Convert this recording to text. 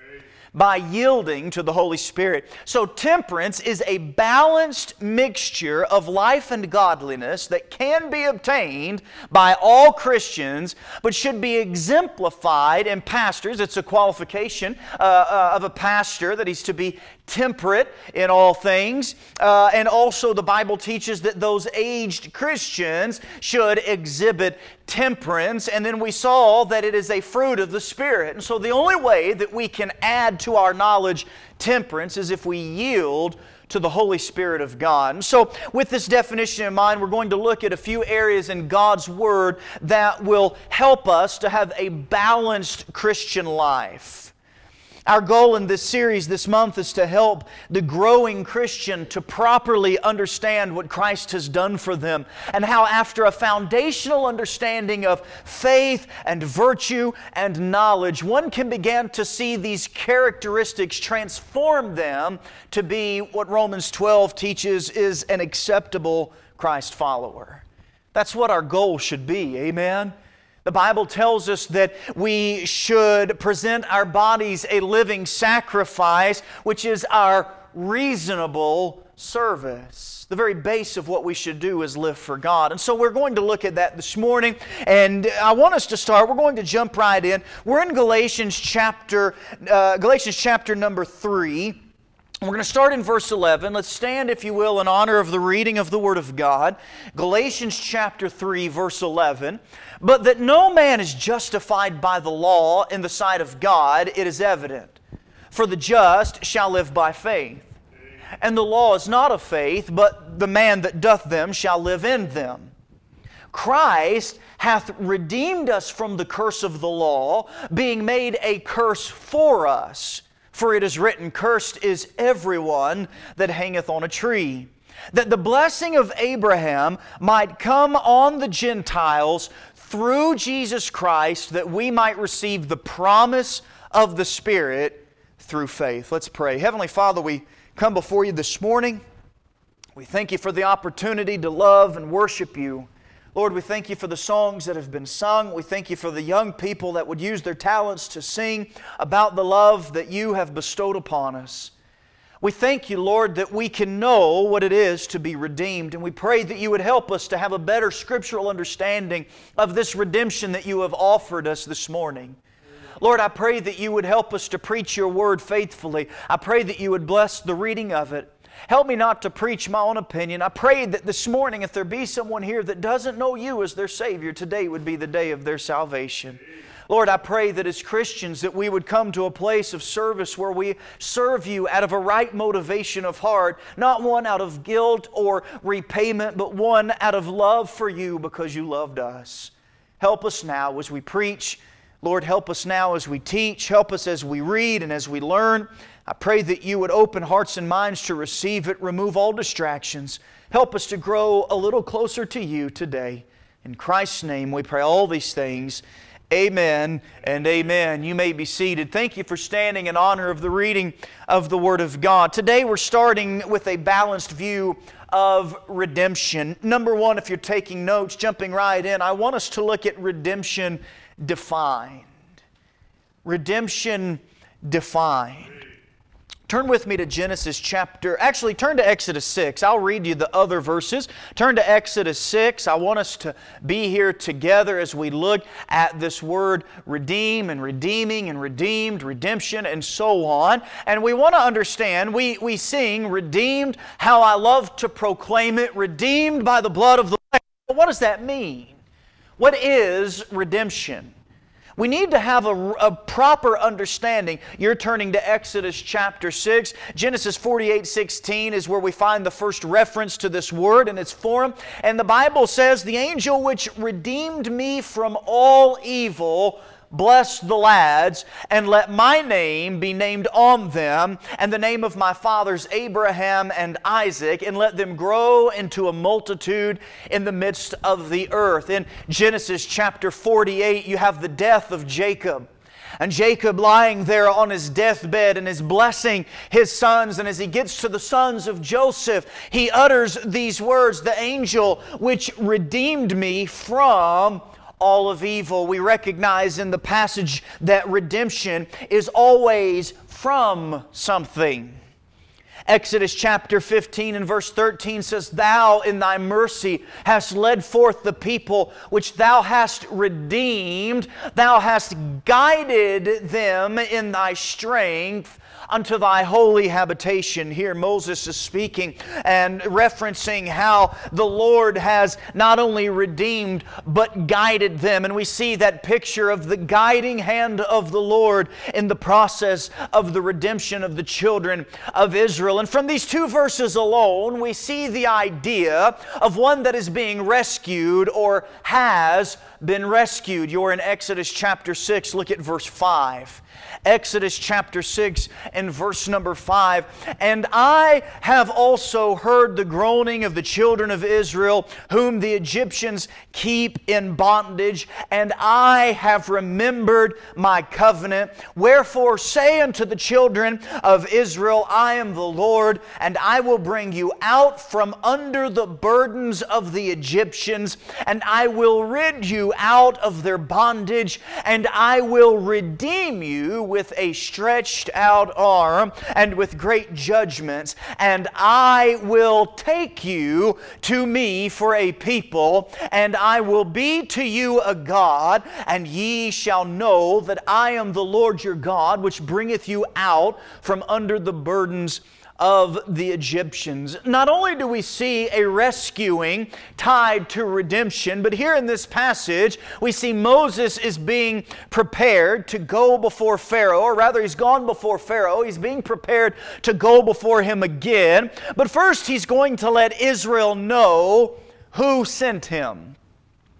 by yielding to the Holy Spirit. So, temperance is a balanced mixture of life and godliness that can be obtained by all Christians, but should be exemplified in pastors. It's a qualification uh, uh, of a pastor that he's to be temperate in all things. Uh, and also, the Bible teaches that those aged Christians should exhibit temperance. And then we saw that it is a fruit of the Spirit. And so, the only way that we can add to our knowledge temperance is if we yield to the Holy Spirit of God. And so, with this definition in mind, we're going to look at a few areas in God's Word that will help us to have a balanced Christian life. Our goal in this series this month is to help the growing Christian to properly understand what Christ has done for them and how, after a foundational understanding of faith and virtue and knowledge, one can begin to see these characteristics transform them to be what Romans 12 teaches is an acceptable Christ follower. That's what our goal should be. Amen. The Bible tells us that we should present our bodies a living sacrifice, which is our reasonable service. The very base of what we should do is live for God. And so we're going to look at that this morning. And I want us to start. We're going to jump right in. We're in Galatians chapter, uh, Galatians chapter number 3. We're going to start in verse 11. Let's stand, if you will, in honor of the reading of the Word of God. Galatians chapter 3, verse 11. But that no man is justified by the law in the sight of God, it is evident. For the just shall live by faith. And the law is not of faith, but the man that doth them shall live in them. Christ hath redeemed us from the curse of the law, being made a curse for us. For it is written, Cursed is everyone that hangeth on a tree. That the blessing of Abraham might come on the Gentiles through Jesus Christ, that we might receive the promise of the Spirit through faith. Let's pray. Heavenly Father, we come before you this morning. We thank you for the opportunity to love and worship you. Lord, we thank you for the songs that have been sung. We thank you for the young people that would use their talents to sing about the love that you have bestowed upon us. We thank you, Lord, that we can know what it is to be redeemed, and we pray that you would help us to have a better scriptural understanding of this redemption that you have offered us this morning. Lord, I pray that you would help us to preach your word faithfully. I pray that you would bless the reading of it. Help me not to preach my own opinion. I pray that this morning, if there be someone here that doesn't know you as their Savior, today would be the day of their salvation. Lord, I pray that as Christians that we would come to a place of service where we serve you out of a right motivation of heart, not one out of guilt or repayment, but one out of love for you because you loved us. Help us now as we preach. Lord, help us now as we teach. Help us as we read and as we learn. I pray that you would open hearts and minds to receive it, remove all distractions. Help us to grow a little closer to you today. In Christ's name, we pray all these things. Amen and amen. You may be seated. Thank you for standing in honor of the reading of the Word of God. Today we're starting with a balanced view of redemption. Number one, if you're taking notes, jumping right in, I want us to look at redemption defined. Redemption defined. Turn with me to Genesis chapter, actually, turn to Exodus 6. I'll read you the other verses. Turn to Exodus 6. I want us to be here together as we look at this word redeem and redeeming and redeemed, redemption, and so on. And we want to understand, we, we sing, redeemed, how I love to proclaim it, redeemed by the blood of the Lamb. What does that mean? What is redemption? We need to have a, a, proper understanding. You're turning to Exodus chapter 6. Genesis 48 16 is where we find the first reference to this word in its form. And the Bible says, The angel which redeemed me from all evil Bless the lads, and let my name be named on them, and the name of my fathers Abraham and Isaac, and let them grow into a multitude in the midst of the earth. In Genesis chapter 48, you have the death of Jacob. And Jacob lying there on his deathbed and is blessing his sons. And as he gets to the sons of Joseph, he utters these words The angel which redeemed me from all of evil. We recognize in the passage that redemption is always from something. Exodus chapter 15 and verse 13 says, Thou in thy mercy hast led forth the people which thou hast redeemed. Thou hast guided them in thy strength unto thy holy habitation. Here Moses is speaking and referencing how the Lord has not only redeemed but guided them. And we see that picture of the guiding hand of the Lord in the process of the redemption of the children of Israel. And from these two verses alone, we see the idea of one that is being rescued or has been rescued. You're in Exodus chapter 6. Look at verse 5. Exodus chapter 6 and verse number 5. And I have also heard the groaning of the children of Israel, whom the Egyptians keep in bondage, and I have remembered my covenant. Wherefore say unto the children of Israel, I am the Lord, and I will bring you out from under the burdens of the Egyptians, and I will rid you out of their bondage, and I will redeem you with a stretched out arm and with great judgments, and I will take you to me for a people, and I will be to you a God, and ye shall know that I am the Lord your God, which bringeth you out from under the burdens of the Egyptians. Not only do we see a rescuing tied to redemption, but here in this passage, we see Moses is being prepared to go before Pharaoh, or rather, he's gone before Pharaoh. He's being prepared to go before him again. But first, he's going to let Israel know who sent him.